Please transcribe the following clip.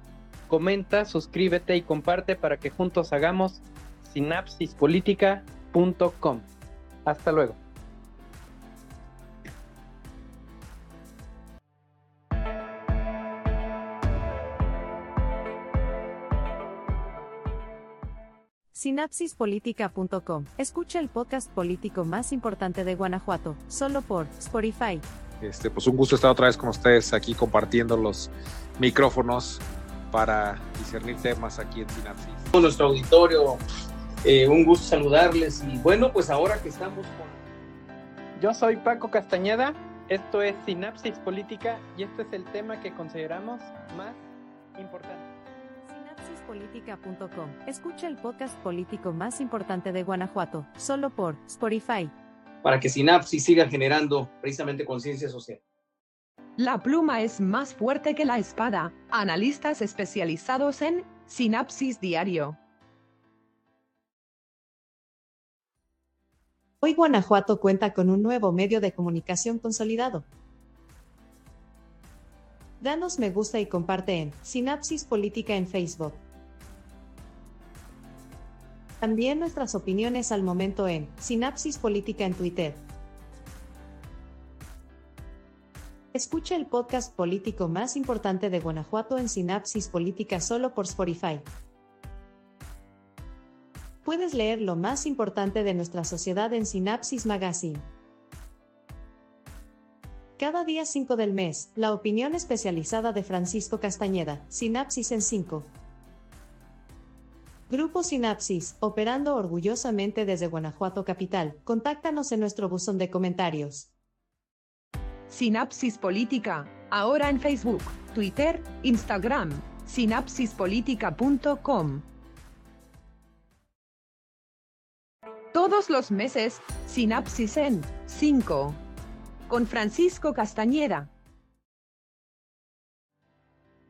Comenta, suscríbete y comparte para que juntos hagamos sinapsispolítica.com. Hasta luego. Sinapsispolitica.com. Escucha el podcast político más importante de Guanajuato, solo por Spotify. Este, pues un gusto estar otra vez con ustedes aquí compartiendo los micrófonos para discernir temas aquí en Sinapsis. Nuestro auditorio, eh, un gusto saludarles y bueno, pues ahora que estamos con... Yo soy Paco Castañeda, esto es Sinapsis Política y este es el tema que consideramos más importante. Sinapsispolitica.com. Escucha el podcast político más importante de Guanajuato, solo por Spotify. Para que Sinapsis siga generando precisamente conciencia social. La pluma es más fuerte que la espada. Analistas especializados en Sinapsis Diario. Hoy Guanajuato cuenta con un nuevo medio de comunicación consolidado. Danos me gusta y comparte en Sinapsis Política en Facebook. También nuestras opiniones al momento en Sinapsis Política en Twitter. Escucha el podcast político más importante de Guanajuato en Sinapsis Política solo por Spotify. Puedes leer lo más importante de nuestra sociedad en Sinapsis Magazine. Cada día 5 del mes, la opinión especializada de Francisco Castañeda, Sinapsis en 5. Grupo Sinapsis, operando orgullosamente desde Guanajuato Capital. Contáctanos en nuestro buzón de comentarios. Sinapsis Política, ahora en Facebook, Twitter, Instagram, sinapsispolitica.com. Todos los meses, Sinapsis en 5. Con Francisco Castañeda.